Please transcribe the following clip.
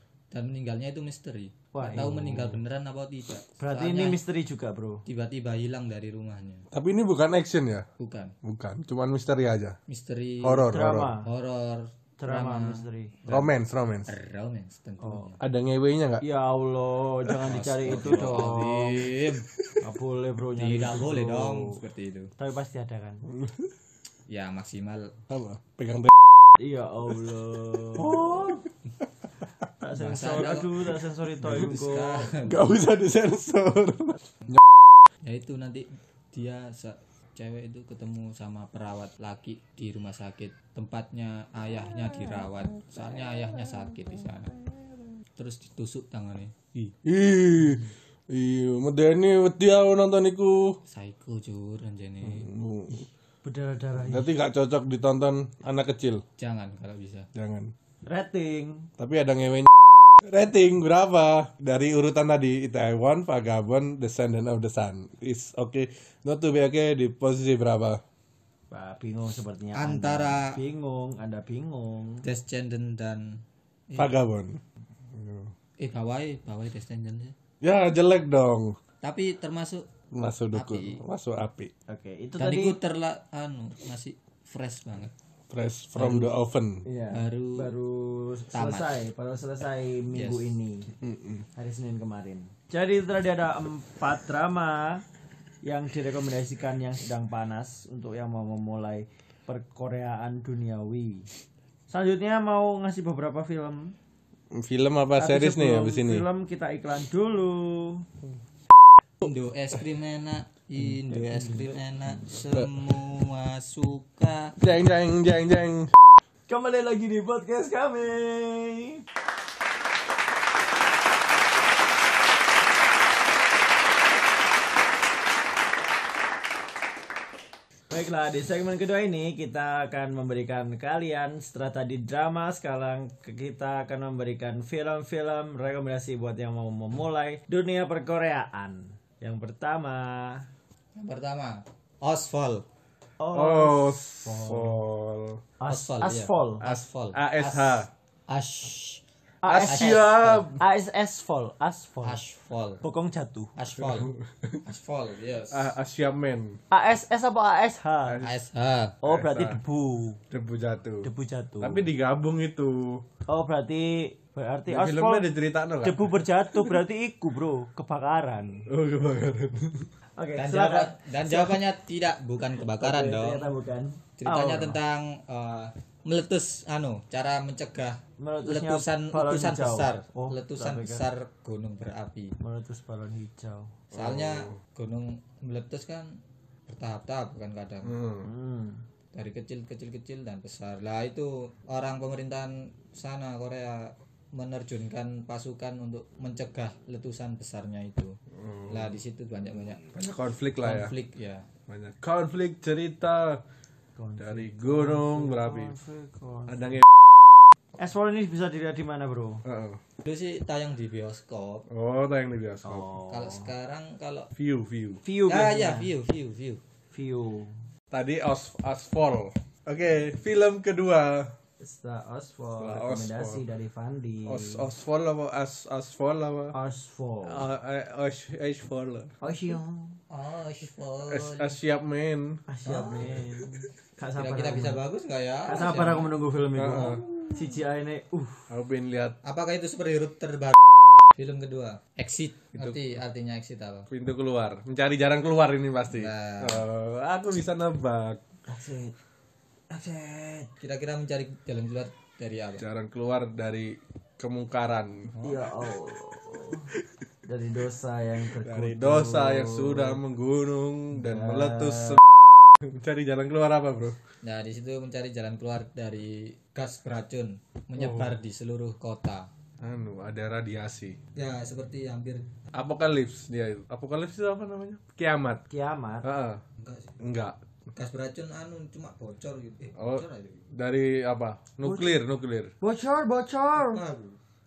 dan meninggalnya itu misteri. Wah, iya. Nggak tahu meninggal beneran apa tidak. Berarti ini misteri juga bro. Tiba-tiba hilang dari rumahnya. Tapi ini bukan action ya? Bukan Bukan, cuman misteri aja. misteri Horor, horor. Drama, horor drama misteri. Romance, romance. romance tentunya. Ada ngewenya nggak? Ya Allah, jangan Nah, dicari itu dong. Im, Gak boleh bro nyari. Tidak boleh dong seperti itu. Tapi pasti ada kan. Ya maksimal Apa? Pegang Iya Allah. Oh. tak sensor, aduh tak sensor itu aku. Gak usah disensor. ya itu nanti dia se- cewek itu ketemu sama perawat laki di rumah sakit tempatnya ayahnya dirawat soalnya ayahnya sakit di sana terus ditusuk tangannya ih Ih, iya, medeni wedi aku nonton iku. psycho cur anjene Berdarah-darah. Berarti gak cocok ditonton anak kecil. jangan kalau bisa Jangan. Rating Tapi ada ngewenya. Rating berapa? Dari urutan tadi, Itaewon, Vagabond, Descendant of the Sun. Is okay. Not to be okay di posisi berapa? Pak bingung sepertinya antara Anda. bingung, Anda bingung. Descendant dan Iya. Vagabond. eh bawai bawai Descendant ya. Ya jelek dong. Tapi termasuk Masuk dukun, masuk api. Oke, itu dan tadi itu terla anu masih fresh banget. Fresh from the oven. Iya, Baru baru selesai, baru selesai minggu ini. Hari Senin kemarin. Jadi itu tadi ada empat drama yang direkomendasikan yang sedang panas untuk yang mau memulai perkoreaan duniawi. Selanjutnya mau ngasih beberapa film. Film apa Tapi series nih sebelum abis ini? Film kita iklan dulu. Indo es krim enak, Indo es krim enak, semua suka. Jeng jeng jeng jeng. Kembali lagi di podcast kami. Baiklah, di segmen kedua ini kita akan memberikan kalian setelah tadi drama, sekarang kita akan memberikan film-film rekomendasi buat yang mau memulai dunia perkoreaan. Yang pertama, Yang pertama, Oswald. oh, Oh, Sol. As- Asphalt, Asphalt. iya. Asphalt. ASH. Ash. Asia. AS Asphalt, Asphalt. Asphalt. Bokong jatuh. Asphalt. Asphalt, yes. Asia Man. ASS apa ASH? ASH. Oh berarti debu, Debu jatuh. debu jatuh. Tapi digabung itu. Oh berarti Di berarti Nah, filmnya aspal diceritain loh. debu berjatuh berarti iku bro kebakaran. Oh, kebakaran. Oke Dan, silakan. jawab- dan jawabannya tidak, bukan kebakaran Oke, dong. Ternyata bukan. Ceritanya tentang eh, meletus anu, cara mencegah Meletusnya letusan balon letusan hijau. besar, Oh, letusan tak pikir. besar gunung berapi. Meletus balon hijau. Soalnya Oh. gunung meletus kan bertahap-tahap bukan kadang. Hmm. Dari kecil kecil kecil dan besar. Lah itu orang pemerintahan sana Korea menerjunkan pasukan untuk mencegah letusan besarnya itu. Hmm. Lah di situ banyak-banyak Banyak konflik lah ya. konflik ya. Banyak konflik cerita dari gunung berapi. Adanya Aspal ini bisa dilihat di mana bro? Heeh. Dulu sih tayang di bioskop. Oh, tayang di bioskop. Kalau sekarang kalau View, view. Oh. View ya biasanya. ya view view view. View. Tadi Os Asfol. Oke, film kedua. Setelah Oswald, Setelah rekomendasi dari Fandi. Os Hmm. Osfol apa As Asfol apa? Oswald. Ah, eh, Os Asfol. Oswald. Oh, As Asia Man. Asyik men. Kak sabar. Kira-kira aku. bisa bagus nggak ya? Gak sabar aku menunggu film itu. CGI ini uh Aku pengen lihat Apakah itu superhero terbaru? Film kedua. Exit. Arti artinya exit apa? pintu keluar. Mencari jalan keluar ini pasti. Nah. Oh, aku bisa nebak. exit. Exit. Kira-kira mencari jalan keluar dari apa? Jalan keluar dari kemungkaran. Oh. Ya Allah. Dari dosa yang Dari berkutu. dosa yang sudah menggunung dan meletus. se- Mencari jalan keluar apa, Bro? Nah, di situ mencari jalan keluar dari gas beracun menyebar di seluruh kota. Anu, ada radiasi. Ya, seperti hampir Apokalips dia itu. Apokalips itu apa namanya? Kiamat. Kiamat. Heeh. enggak sih. Enggak. Gas beracun anu cuma bocor gitu. Eh, Oh. bocor aja. Dari apa? Nuklir, nuklir. Bocor, bocor. Nah,